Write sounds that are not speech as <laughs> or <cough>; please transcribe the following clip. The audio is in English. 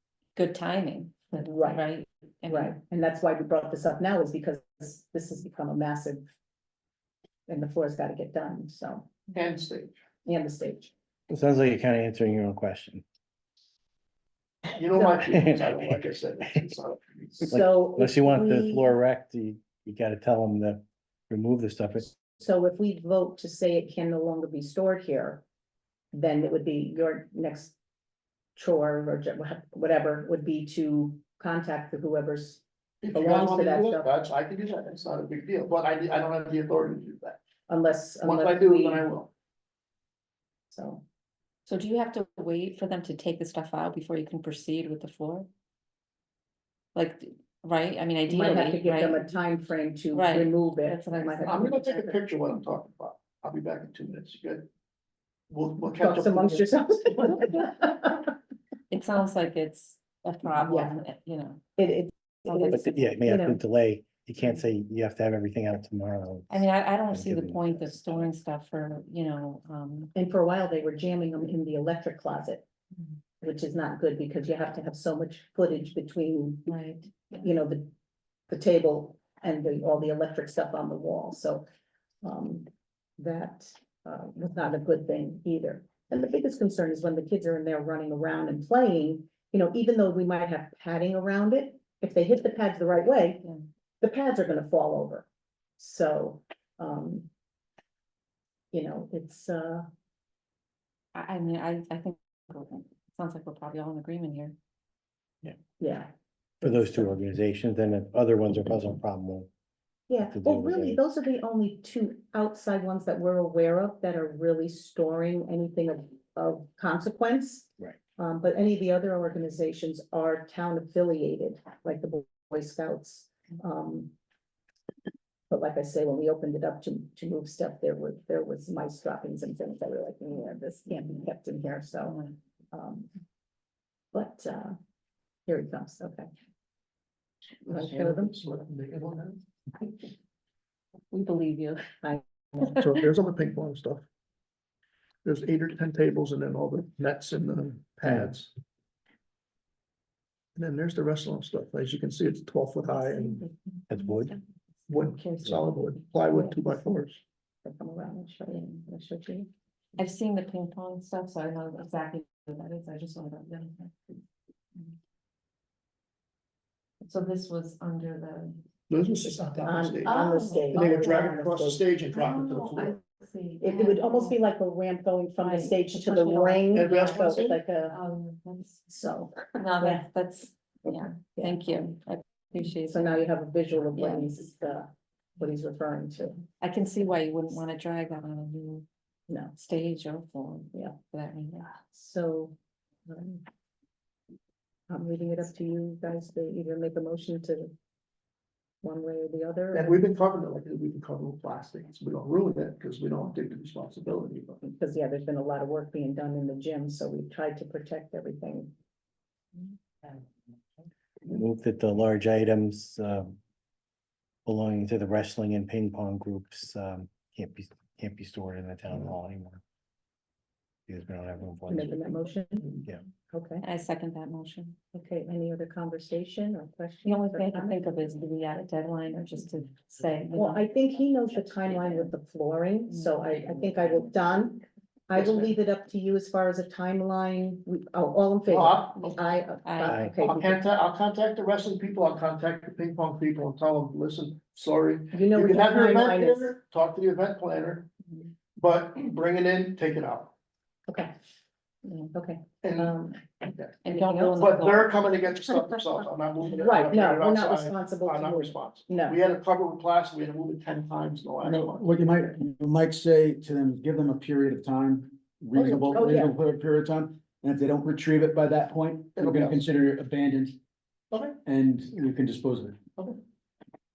good timing, Right. right? I mean, Right, and that's why we brought this up now is because this this has become a massive. And the floor's gotta get done, so, And stage. and the stage. It sounds like you're kind of answering your own question. <laughs> You know my feelings, I don't like I said. it's <laughs> not- So. Unless if you want the we- floor wrecked, you, you gotta tell them to remove the stuff. It's- So if we vote to say it can no longer be stored here, then it would be your next chore or ju- whatever would be to contact the whoever's. If you Belongs guys to want me to that do stuff. it, that's, I can do that, it's not a big deal, but I, I don't have the authority to do that. Unless, Once I unless do, we, then I will. so, So do you have to wait for them to take the stuff out before you can proceed with the floor? Like, right, I mean you might have to ideally, give them a right? time frame to Right. remove it. That's what I'm Might have to I'm gonna remove take a it. picture of what I'm talking about, I'll be back in two minutes, you good? We'll, we'll catch up. Talks amongst <laughs> yourselves. <laughs> It sounds like it's a problem, eh, you know, It, it. Sounds like it But is- yeah, it may You have to know. delay. You can't say you have to have everything out tomorrow. I mean, I, I don't see the Given- point of storing stuff for, you know, um. And for a while, they were jamming them in the electric closet, which is not good because you have to have so much footage between Right. you know, the, the table and the, all the electric stuff on the wall, so. Um, that, uh, was not a good thing either. And the biggest concern is when the kids are in there running around and playing, you know, even though we might have padding around it, if they hit the pads the right way, Yeah. the pads are gonna fall over. So, um. You know, it's, uh, I, I mean, I, I think, it sounds like we're probably all in agreement here. yeah. For those two organizations, then if other ones are causing a problem, we'll Yeah, to well, deal with really, it. those are the only two outside ones that we're aware of that are really storing anything of, of consequence. Right. Um, but any of the other organizations are town affiliated, like the Boy Scouts. Um. But like I say, when we opened it up to, to move stuff, there were, there was mice droppings and things that were like, yeah, this can't be kept in here, so, Um, um. But, uh, here it comes, okay. Let's handle this, let them make it on that. We believe you. So here's all the ping pong stuff. There's eight or ten tables and then all the nets and the pads. And then there's the restaurant stuff. As you can see, it's twelve foot high and That's wood. wood, solid wood, plywood, two by fours. I'll Come around and show you, I'll show it to you. I've seen the ping pong stuff, so I know exactly what that is, I just wanted to. So this was under the. Those are just not down the Oh, On the stage. stage. And they would drag it across the stage and drop it to the Oh, I floor. see. It it would almost be like a ramp going from the Right. stage to Push the it over. ring, And that's so it's what- like a, Um, that's- so, No, that's, that's, yeah, thank you, I appreciate so it, now you have a visual of Yeah. what he's, uh, what he's referring to. I can see why you wouldn't wanna drag that on a new No, stage or form. Yeah. For that reason. so. um, I'm leaving it up to you guys to either make a motion to one way or the other. And we've been covering it like, we've been covering with plastics. We don't ruin it because we don't take the responsibility, but Because, yeah, there's been a lot of work being done in the gym, so we've tried to protect everything. Move that the large items, um. Belonging to the wrestling and ping pong groups, um, can't be, can't be stored in the town hall anymore. Because we don't have room for You Making them. that motion? Yeah. Okay, I second that motion. okay, any other conversation or questions? The only or thing I can comments? think of is, do we add a deadline or just to say? you Well, know, I think he knows the timeline with the flooring, so I, I think I will, Don, I Yes, will ma'am. leave it up to you as far as a timeline, we, oh, all in favor? I'll I, Aye. okay, I'll contact, I'll contact the wrestling people. I'll contact the ping pong people and tell them, listen, sorry, you know You what the can have your event timeline is, planner, talk to the event planner, Mhm. but bring it in, take it out. okay, yeah. okay, And, um, And don't Anything ruin uh, the but floor. they're coming to get the stuff themselves, I'm not moving it. I'm not right, no, putting it we're not outside. responsible I'm not to, responsible. no, We had a cover with plastic, we had to move it ten times in the last No, month. What you might, you might say to them, give them a period of time, reasonable, Oh, yeah. reasonable period of time. And if they don't retrieve it by that point, we're It'll be gonna ours. consider it abandoned Okay. and you can dispose of it.